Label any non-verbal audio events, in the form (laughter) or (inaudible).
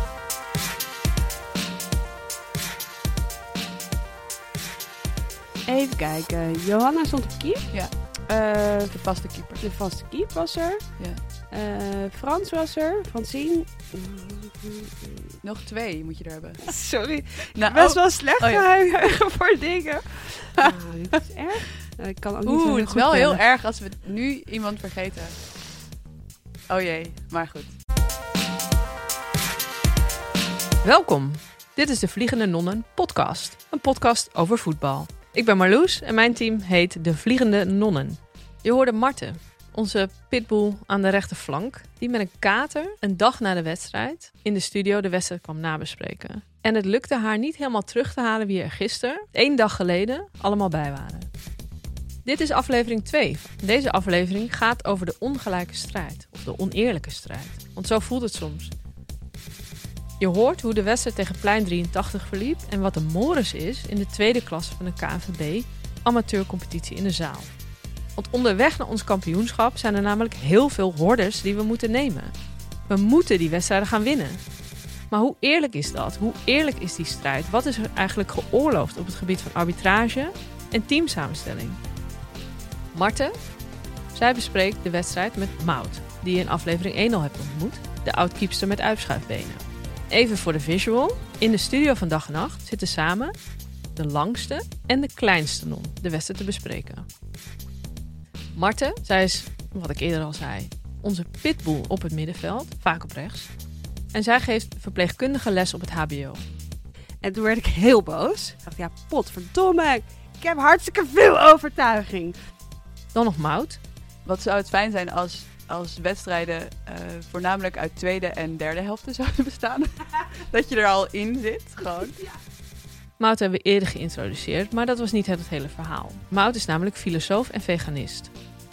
Even kijken. Johanna stond op keep. Ja. Eh, De vaste keeper. de vaste keep was er. Ja. Eh, Frans was er. Francine. Nog twee moet je er hebben. Sorry. Nou, Best oh, wel slecht oh ja. geheugen (laughs) voor dingen. Ah, dit is erg. Nou, Ik kan ook niet zo oh, Oeh, heel het is goed wel heel tellen. erg als we nu iemand vergeten. Oh jee, maar goed. Welkom. Dit is de Vliegende Nonnen podcast. Een podcast over voetbal. Ik ben Marloes en mijn team heet de Vliegende Nonnen. Je hoorde Marten, onze pitbull aan de rechterflank, die met een kater een dag na de wedstrijd in de studio de wedstrijd kwam nabespreken. En het lukte haar niet helemaal terug te halen wie er gisteren, één dag geleden, allemaal bij waren. Dit is aflevering 2. Deze aflevering gaat over de ongelijke strijd, of de oneerlijke strijd. Want zo voelt het soms. Je hoort hoe de wedstrijd tegen Plein 83 verliep en wat de Morris is in de tweede klasse van de KNVB amateurcompetitie in de zaal. Want onderweg naar ons kampioenschap zijn er namelijk heel veel hordes die we moeten nemen. We moeten die wedstrijden gaan winnen. Maar hoe eerlijk is dat? Hoe eerlijk is die strijd? Wat is er eigenlijk geoorloofd op het gebied van arbitrage en teamsamenstelling? Marten, zij bespreekt de wedstrijd met Maud, die je in aflevering 1 al hebt ontmoet, de oud-kiepster met uitschuifbenen. Even voor de visual. In de studio van Dag en Nacht zitten samen de langste en de kleinste non de wedstrijd te bespreken. Marten, zij is, wat ik eerder al zei, onze pitbull op het middenveld, vaak op rechts. En zij geeft verpleegkundige les op het HBO. En toen werd ik heel boos. Ik dacht, ja, potverdomme. Ik heb hartstikke veel overtuiging. Dan nog Mout. Wat zou het fijn zijn als, als wedstrijden eh, voornamelijk uit tweede en derde helften (laughs) zouden bestaan? dat je er al in zit, gewoon. Mout hebben we eerder geïntroduceerd, maar dat was niet het hele verhaal. Mout is namelijk filosoof en veganist.